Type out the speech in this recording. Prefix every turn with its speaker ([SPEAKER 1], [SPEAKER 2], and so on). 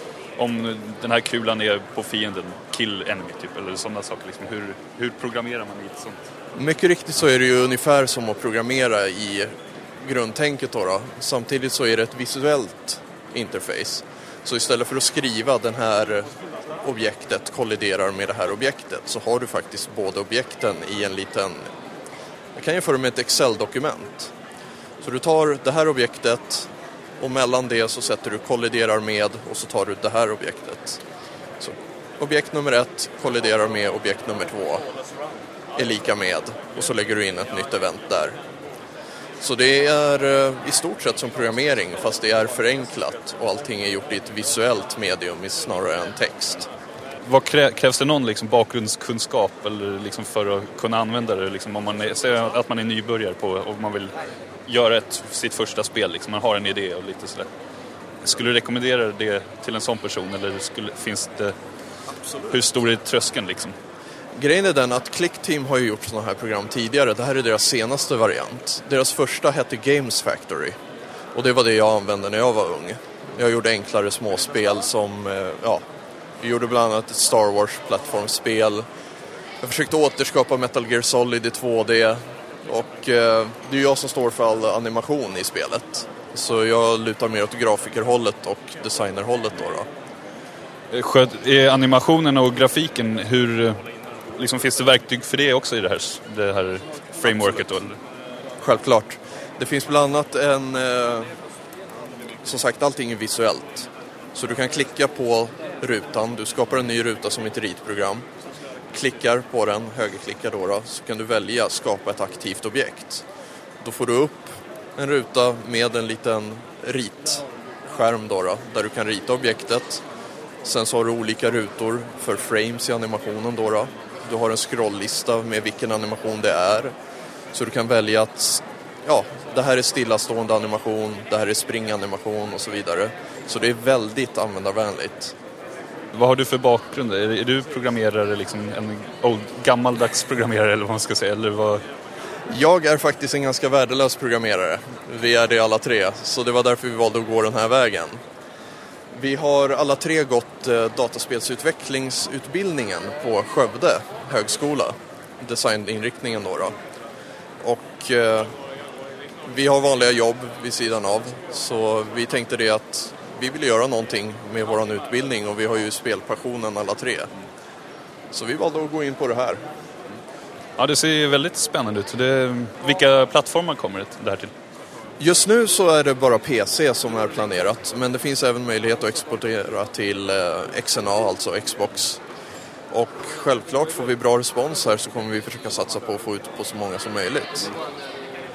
[SPEAKER 1] om den här kulan är på fienden, kill enemy typ, eller sådana saker. Liksom. Hur, hur programmerar man i ett sånt?
[SPEAKER 2] Mycket riktigt så är det ju ungefär som att programmera i grundtänket då, då. Samtidigt så är det ett visuellt interface. Så istället för att skriva den här objektet kolliderar med det här objektet så har du faktiskt båda objekten i en liten, jag kan jämföra med ett Excel-dokument. Så du tar det här objektet och mellan det så sätter du kolliderar med och så tar du det här objektet. Så objekt nummer ett kolliderar med objekt nummer två är lika med och så lägger du in ett nytt event där. Så det är eh, i stort sett som programmering fast det är förenklat och allting är gjort i ett visuellt medium i- snarare än text.
[SPEAKER 1] Vad krä- krävs det någon liksom bakgrundskunskap eller liksom för att kunna använda det? Liksom om man är, säg att man är nybörjare på och man vill göra ett, sitt första spel, liksom, man har en idé och lite sådär. Skulle du rekommendera det till en sån person eller skulle, finns det... Hur stor är tröskeln liksom?
[SPEAKER 2] Grejen är den att Click Team har ju gjort sådana här program tidigare. Det här är deras senaste variant. Deras första hette Games Factory. Och det var det jag använde när jag var ung. Jag gjorde enklare småspel som, eh, ja, jag gjorde bland annat ett Star Wars-plattformsspel. Jag försökte återskapa Metal Gear Solid i 2D. Och eh, det är jag som står för all animation i spelet. Så jag lutar mer åt grafikerhållet och designerhållet då. då.
[SPEAKER 1] Eh, Sköt, är animationerna och grafiken, hur... eh, Liksom, finns det verktyg för det också i det här, det här frameworket då? eller?
[SPEAKER 2] Självklart. Det finns bland annat en... Eh, som sagt, allting är visuellt. Så du kan klicka på rutan, du skapar en ny ruta som ett ritprogram. Klickar på den, högerklickar då, då, så kan du välja skapa ett aktivt objekt. Då får du upp en ruta med en liten ritskärm då, då, där du kan rita objektet. Sen så har du olika rutor för frames i animationen då. då. Du har en scrolllista med vilken animation det är. Så du kan välja att ja, det här är stillastående animation, det här är springanimation och så vidare. Så det är väldigt användarvänligt.
[SPEAKER 1] Vad har du för bakgrund? Är, är du programmerare, liksom en old, gammaldags programmerare eller vad man ska säga? Eller vad...
[SPEAKER 2] Jag är faktiskt en ganska värdelös programmerare. Vi är det alla tre, så det var därför vi valde att gå den här vägen. Vi har alla tre gått eh, dataspelsutvecklingsutbildningen på Skövde högskola, designinriktningen då. då. Och eh, vi har vanliga jobb vid sidan av, så vi tänkte det att vi ville göra någonting med vår utbildning och vi har ju spelpassionen alla tre. Så vi valde att gå in på det här.
[SPEAKER 1] Ja, det ser ju väldigt spännande ut. Det, vilka plattformar kommer det det här till?
[SPEAKER 2] Just nu så är det bara PC som är planerat, men det finns även möjlighet att exportera till eh, XNA, alltså Xbox. Och självklart får vi bra respons här så kommer vi försöka satsa på att få ut på så många som möjligt.